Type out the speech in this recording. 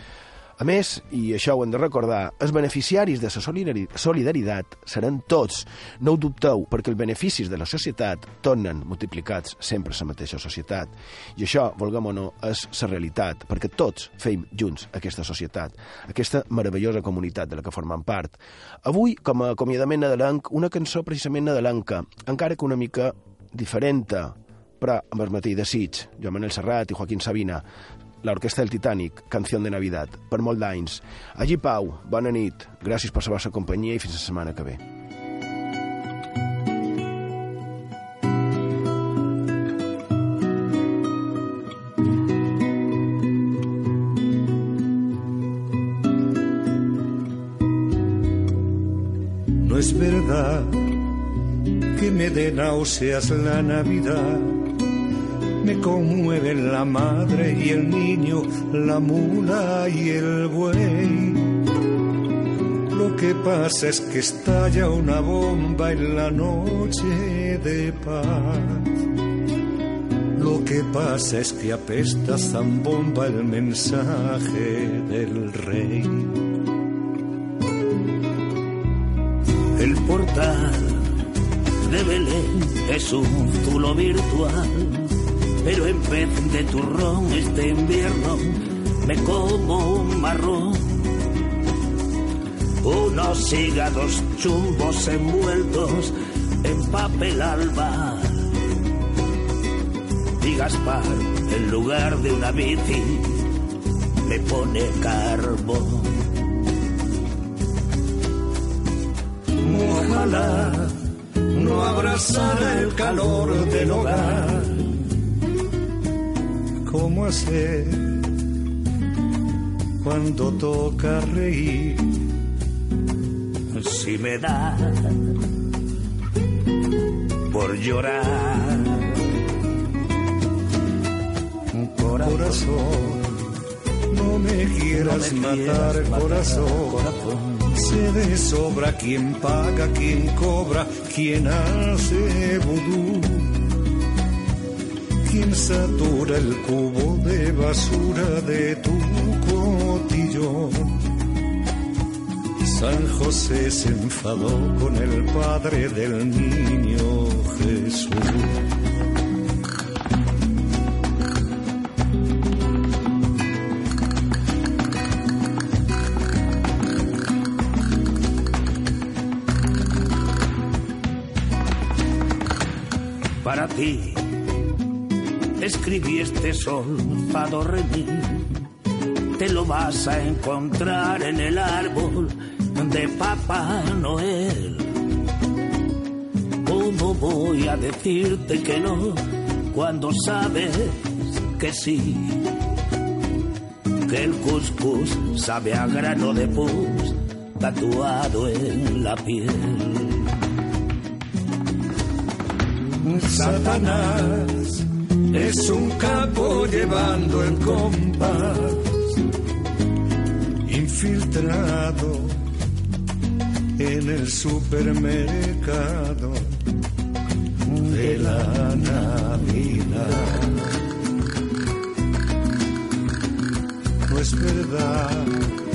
A més, i això ho hem de recordar, els beneficiaris de la solidaritat seran tots. No ho dubteu, perquè els beneficis de la societat tornen multiplicats sempre a la mateixa societat. I això, volguem o no, és la realitat, perquè tots feim junts aquesta societat, aquesta meravellosa comunitat de la que formem part. Avui, com a acomiadament nadalenc, una cançó precisament nadalenca, encara que una mica diferent, però amb el mateix desig. Jo, Manel Serrat i Joaquín Sabina l'Orquestra del Titanic, Canció de Navidad, per molt d'anys. Allí Pau, bona nit, gràcies per la vostra companyia i fins la setmana que ve. No es verdad que me dé náuseas la Navidad me conmueven la madre y el niño, la mula y el buey. Lo que pasa es que estalla una bomba en la noche de paz. Lo que pasa es que apesta zambomba el mensaje del rey. El portal de Belén es un zulo virtual pero en vez de turrón este invierno me como un marrón. Unos hígados chumbos envueltos en papel alba. Y Gaspar, en lugar de una bici, me pone carbón. Ojalá no abrazara el calor del hogar cómo hacer cuando toca reír. Si me da por llorar, corazón, no me quieras, matar, corazón. corazón. Se de sobra quien paga, quien cobra, quien hace vudú quien satura el cubo de basura de tu cotillón. San José se enfadó con el padre del niño Jesús. Para ti escribí este sol, fado remí. Te lo vas a encontrar en el árbol de Papá Noel. ¿Cómo voy a decirte que no cuando sabes que sí? Que el cuscús sabe a grano de pus tatuado en la piel. Satanás es un capo llevando el compás infiltrado en el supermercado de la Navidad. No es verdad,